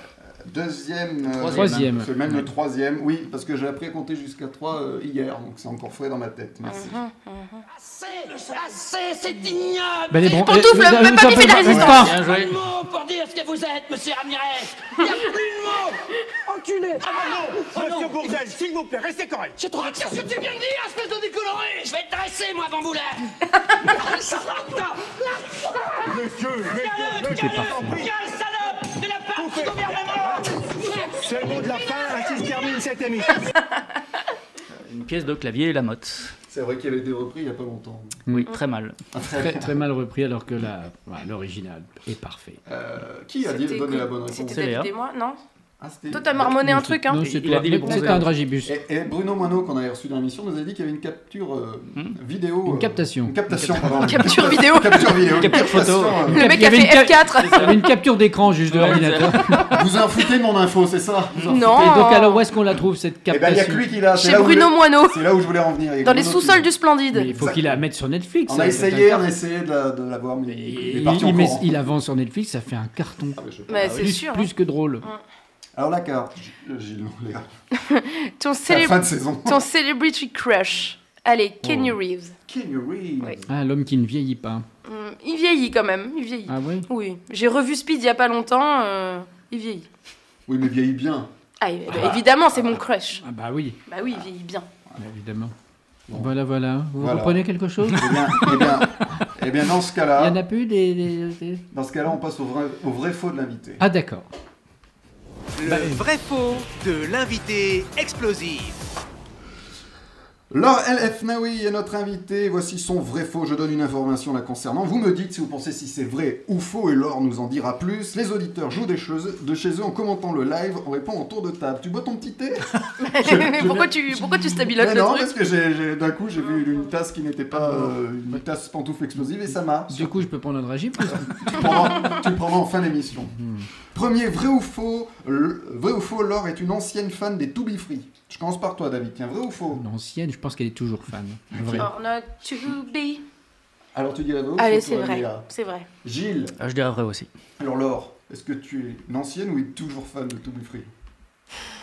Deuxième. euh, Troisième. C'est même le troisième, oui, parce que j'ai appris à compter jusqu'à 3 hier, donc c'est encore frais dans ma tête. Merci. Mm-hmm. Assez, assez, c'est ignoble. Ben, les bron- Pantoufle, les- les- même pas les- piffé de la les- les- résistance. Bien joué. mots pour dire ce que vous êtes, monsieur Ramirez. Il n'y a plus de mots. Enculé. Monsieur Bourdel, s'il vous plaît, restez correct. Je te retire ce que tu viens de dire, espèce de décoloré. Je vais te dresser, moi, avant boulet. Quelle Monsieur, monsieur, Tout est parfait. salope de la part du gouvernement. c'est le mot de la fin, ainsi se termine cette émission. Une pièce de clavier et la motte. C'est vrai qu'il avait été repris il n'y a pas longtemps. Oui. Très mal. Très, très mal repris alors que la- voilà, l'original est parfait. Euh, qui a dit C'était- donner la bonne réponse C'était C'est Léa. David et moi, non Ah, c'était- Toi, t'as marmonné un truc, hein Non, c'est Il a toi. dit les C'est bronzés. un dragibus. Et, et Bruno Moineau, qu'on avait reçu dans l'émission, nous a dit qu'il y avait une capture euh, Hmm. vidéo. Une euh, captation. Une captation, pardon. Capture vidéo. Capture vidéo. une Capture photo. captation, Le mec Il y a avait une fait ca- F4. Il y avait une capture d'écran juste de Ah, Ouais, l'ordinateur. euh, Vous en foutez de mon info, c'est ça Vous en Non. Et donc alors où est-ce qu'on la trouve cette foutez Oh. Eh ben, il n'y a captation que lui qui l'a. c'est Chez là où je Bruno voulais- Moineau. C'est là où je voulais en venir. il y a Dans les Bruno qui- sous-sols du Splendide. Mais il faut qu'il la mette sur Netflix. On ça, a c'est un essayé, on carton. a essayé de la, de la voir, mais il est Il, parti en il met- courant. il avance sur Netflix, ça fait un carton. Ah, mais je- Mais c'est Plus, sûr. hein. plus que drôle. Alors la carte, G- euh, Gilles, non, les gars. Ton, C'est la célé- fin Oh. de saison. ton celebrity crush. Allez, Kenny Reeves. Kenny Reeves. Oui. Ah, l'homme qui ne vieillit pas. Hum, il vieillit quand même, il vieillit. Ah oui Oui, j'ai revu Speed il y a pas longtemps, euh, il vieillit. Oui, mais vieillit bien. Ah, eh ben, évidemment, c'est mon crush. Ah bah oui, Bah oui, il vieillit bien. évidemment. Bon. Voilà, voilà. Vous Voilà. reprenez quelque chose Eh bien, eh bien, eh bien, dans ce Il n'y cas-là, en a plus des... des- des- dans ce cas-là, on passe au vrai, au vrai faux de l'invité. Ah d'accord. Le vrai faux de l'invité explosif. Laure LF Naoui est notre invité. Voici son vrai faux. Je donne une information la concernant. Vous me dites si vous pensez si c'est vrai ou faux et Laure nous en dira plus. Les auditeurs jouent des choses de chez eux en commentant le live. On répond en tour de table. Tu bois ton petit thé Mais pourquoi tu, pourquoi tu stabilotes Mais le non, truc parce que j'ai- j'ai- d'un coup j'ai vu une tasse qui n'était pas euh, une tasse pantoufle explosive et ça m'a. Du coup, je peux prendre un dragip Tu le prendras, tu le prendras en fin d'émission. Premier vrai ou faux, le- vrai ou faux, Laure est une ancienne fan des To Be Free. Je commence par toi, David. Tiens, vrai ou faux L'ancienne, je pense qu'elle est toujours fan. Vrai. Or not to be. Alors tu dirais vrai ou faux Allez, c'est toi, vrai, Léa c'est vrai. Gilles, Ah, je dirais vrai aussi. alors Laure, est-ce que tu es une ancienne ou toujours fan de To Be Free